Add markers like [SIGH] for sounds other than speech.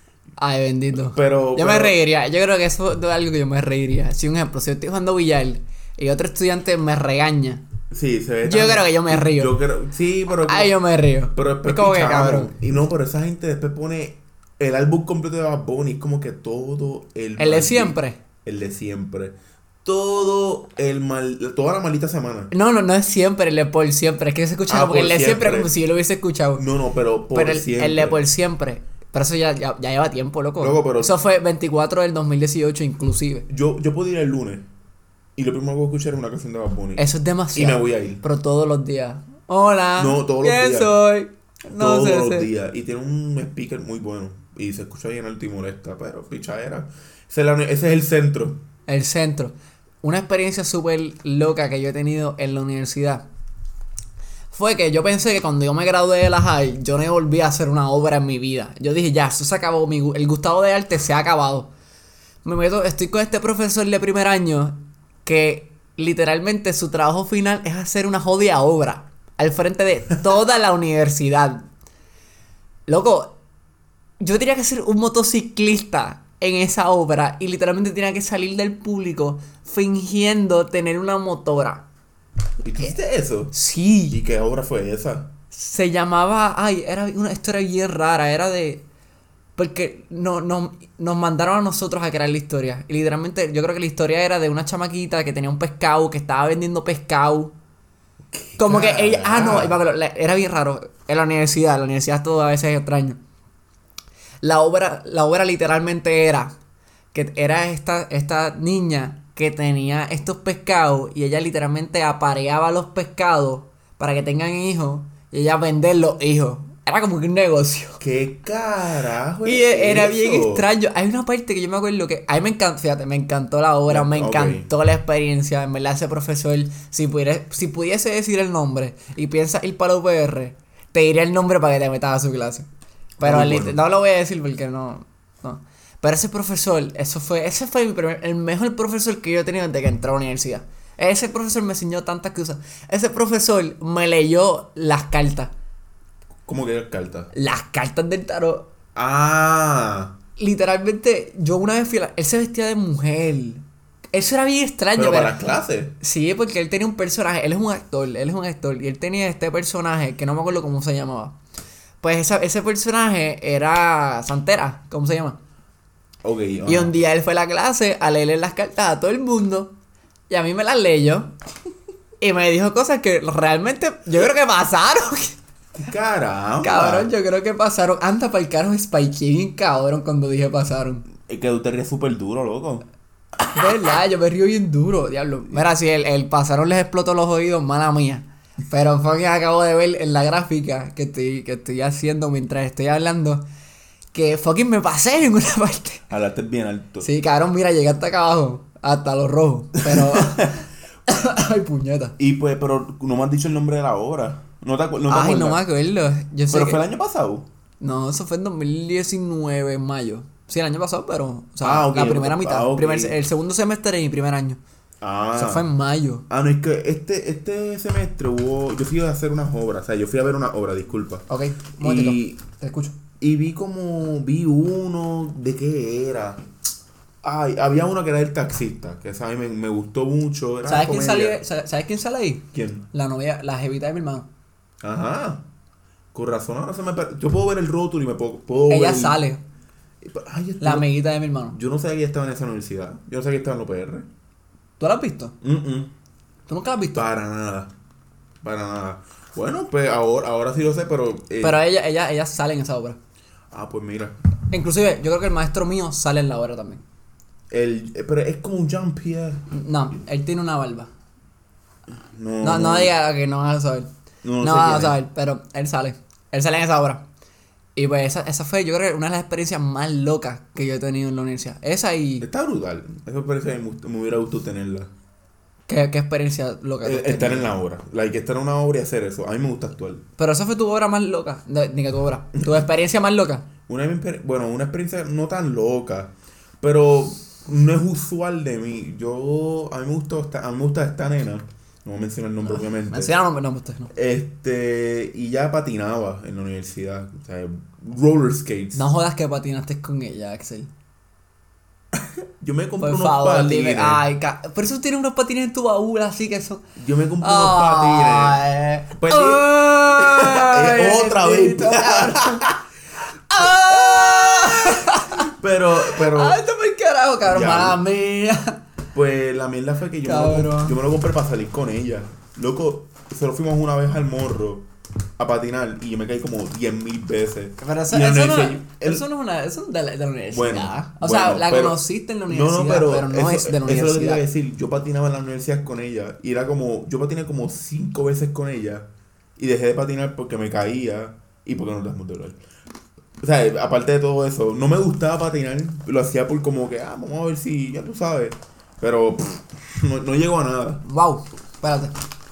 Ay, bendito. Pero. yo me pero- reiría. Yo creo que eso es algo que yo me reiría. Si un ejemplo, si yo estoy jugando billar y otro estudiante me regaña, Sí, se ve. Yo creo que yo me río. Yo creo. Sí, pero. ay, yo me río. Pero es después como que, pichamos. cabrón. Y no, pero esa gente después pone el álbum completo de Bad Bunny. Es como que todo el. El de maldi- siempre. El de siempre. Todo el mal. Toda la maldita semana. No, no, no es siempre el de por siempre. Es que se escucha Ah, como que por el de siempre siempre. como si yo lo hubiese escuchado. No, no, pero por pero el, siempre. el de por siempre. Pero eso ya, ya, ya lleva tiempo, loco. Loco, pero- Eso fue 24 del 2018 inclusive. Yo, yo puedo ir el lunes y lo primero que voy a escuchar es una canción de Bad Bunny. Eso es y me demasiado. voy a ir. Pero todos los días. Hola. No, todos los ¿quién días. soy? No todos sé. los sé. días. Y tiene un speaker muy bueno. Y se escucha bien alto y molesta, pero pichadera. Ese es, la uni- ese es el centro. El centro. Una experiencia súper loca que yo he tenido en la universidad fue que yo pensé que cuando yo me gradué de la high, yo no volví a hacer una obra en mi vida. Yo dije, ya, eso se acabó, mi gu- el Gustavo de arte se ha acabado. Me meto, estoy con este profesor de primer año que literalmente su trabajo final es hacer una jodida obra al frente de toda la [LAUGHS] universidad. Loco, yo tenía que ser un motociclista en esa obra y literalmente tenía que salir del público fingiendo tener una motora. ¿Y tú hiciste eso? Sí. ¿Y qué obra fue esa? Se llamaba. Ay, era una historia bien rara. Era de. Porque no, no- nos mandaron a nosotros a crear la historia. Y literalmente, yo creo que la historia era de una chamaquita que tenía un pescado, que estaba vendiendo pescado. Como que ella. Ah, no, me acuerdo, la- era bien raro. En la universidad, en la universidad todo a veces es extraño. La obra, la obra literalmente era que era esta, esta niña que tenía estos pescados y ella literalmente apareaba los pescados para que tengan hijos y ella vender los hijos. Era como que un negocio. ¿Qué carajo? Y es e- era eso? bien extraño. Hay una parte que yo me acuerdo que. A mí me encantó, fíjate, me encantó la obra, me Ok. encantó la experiencia. En verdad, ese profesor, si, pudiera, si pudiese decir el nombre y piensas ir para la UPR, te diría el nombre para que te metas a su clase. Pero Muy el- bueno. no lo voy a decir porque no. no. Pero ese profesor, eso fue, ese fue mi primer- el mejor profesor que yo he tenido desde que entré a la universidad. Ese profesor me enseñó tantas cosas. Ese profesor me leyó las cartas. ¿Cómo que carta? Las cartas del tarot. Ah. Literalmente, yo una vez fui a la... Él se vestía de mujer. Eso era bien extraño, pues. Pero para las pero- clases. Sí, porque él tenía un personaje. Él es un actor, él es un actor. Y él tenía este personaje que no me acuerdo cómo se llamaba. Pues esa- ese personaje era Santera, ¿cómo se llama? Ok. ah, Y ajá. un día él fue a la clase a leerle las cartas a todo el mundo. Y a mí me las leyó. Y me dijo cosas que realmente yo creo que pasaron. [LAUGHS] Caramba. Cabrón, yo creo que pasaron. Anda para el carro Spikey, bien cabrón cuando dije pasaron. Es que tú te ríes súper duro, loco. ¿Verdad? Yo me río bien duro, diablo. Mira, si el, el pasarón les explotó los oídos, mala mía. Pero fue que acabo de ver en la gráfica que estoy, que estoy haciendo mientras estoy hablando. Que fucking me pasé en una [LAUGHS] parte. Hablaste bien alto. Sí, cabrón, mira, llegué hasta acá abajo. Hasta los rojos. Pero. [COUGHS] Ay, puñeta. Y pues, pero no me has dicho el nombre de la obra. No te, acu- no te Ay, no me acuerdas. acuerdo. Yo sé Pero que- fue el año pasado. No, eso fue en 2019, en mayo. Sí, el año pasado, pero. O sea, Ah, ok, la primera ah, mitad. ok. primer se- el segundo semestre de mi primer año. Ah. Eso fue en mayo. Ah, no, es que este, este semestre hubo. Yo fui a hacer unas obras. O sea, yo fui a ver una obra, disculpa. Ok, un momentico. Y- Te escucho. Y vi como. Vi uno. ¿De qué era? Ay, había uno que era el taxista. Que esa a mí me, me gustó mucho. Era ¿Sabes quién, Ah, comedia. sale, sa- ¿Sabes quién sale ahí? ¿Quién? La novia, la jevita de mi hermano. Ajá. Con razón, ahora se me. per- Yo puedo ver el rótulo y me puedo. puedo Ella ver- sale, Ay, esto- la amiguita de mi hermano. Yo no sabía que ella estaba en esa universidad. Yo no sabía que estaba en la UPR. ¿Tú la has visto? Mm, mm. ¿Tú nunca la has visto? Para nada. Para nada. Bueno, pues ahora, ahora sí lo sé, pero. eh, Pero ella, ella, ella sale en esa obra. Ah, pues mira. Inclusive, yo creo que el maestro mío sale en la obra también. El, eh, pero es como un jump Pierre. No, él tiene una barba. No, No, no diga que no vas a saber. No, No, no sé vas a quién es. saber, pero él sale. Él sale en esa obra. Y pues esa, esa fue, yo creo que una de las experiencias más locas que yo he tenido en la universidad. Esa y... Está brutal. Eso parece que me, gust- me hubiera gustado tenerla. ¿Qué, qué experiencia loca? tú Eh, has estar tenido? en la obra. Like, estar en una obra y hacer eso. A mí me gusta actuar. Pero esa fue tu obra más loca. No, ni que tu obra. Tu [LAUGHS] experiencia más loca. Una, de mis exper- bueno, una experiencia no tan loca, pero no es usual de mí. Yo, a mí me gusta esta, a mí me gusta esta nena, no voy a mencionar el nombre obviamente. Ah, Menciona nombre, no, usted no. Este, y ya patinaba en la universidad, o sea, roller skates. No jodas que patinaste con ella, Axel. Yo me compré Por unos favor, patines. dime. Ay, ca- pero eso tiene unos patines en tu baúl, así que eso. Yo me compré unos patines. Ay. Pues di- Ay, Eh, [LAUGHS] otra vez. bendito, [LAUGHS] cabrón. Ay, Pero, pero, Ay, está por el carajo, cabrón. Ya. Mala mía. pues la mierda fue que yo me, lo, Cabrón. comp- yo me lo compré para salir con ella. Loco, solo fuimos una vez al morro a patinar y yo me caí como 10 mil veces. Pero eso, Y la eso no, universidad- el- eso no es una. Eso es de la, de la universidad. Bueno, o sea, bueno, la pero- conociste en la universidad, pero, no eso- es de la Eso es lo que te iba universidad. a decir. Yo patinaba en la universidad con ella. Y era como. Yo patiné como cinco veces con ella. Y dejé de patinar porque me caía. Y porque no dejamos de hablar. O sea, aparte de todo eso, no me gustaba patinar. Lo hacía por como que, ah, vamos a ver si. Ya tú sabes. Pero pff, no, no llegó a nada. Wow, espérate.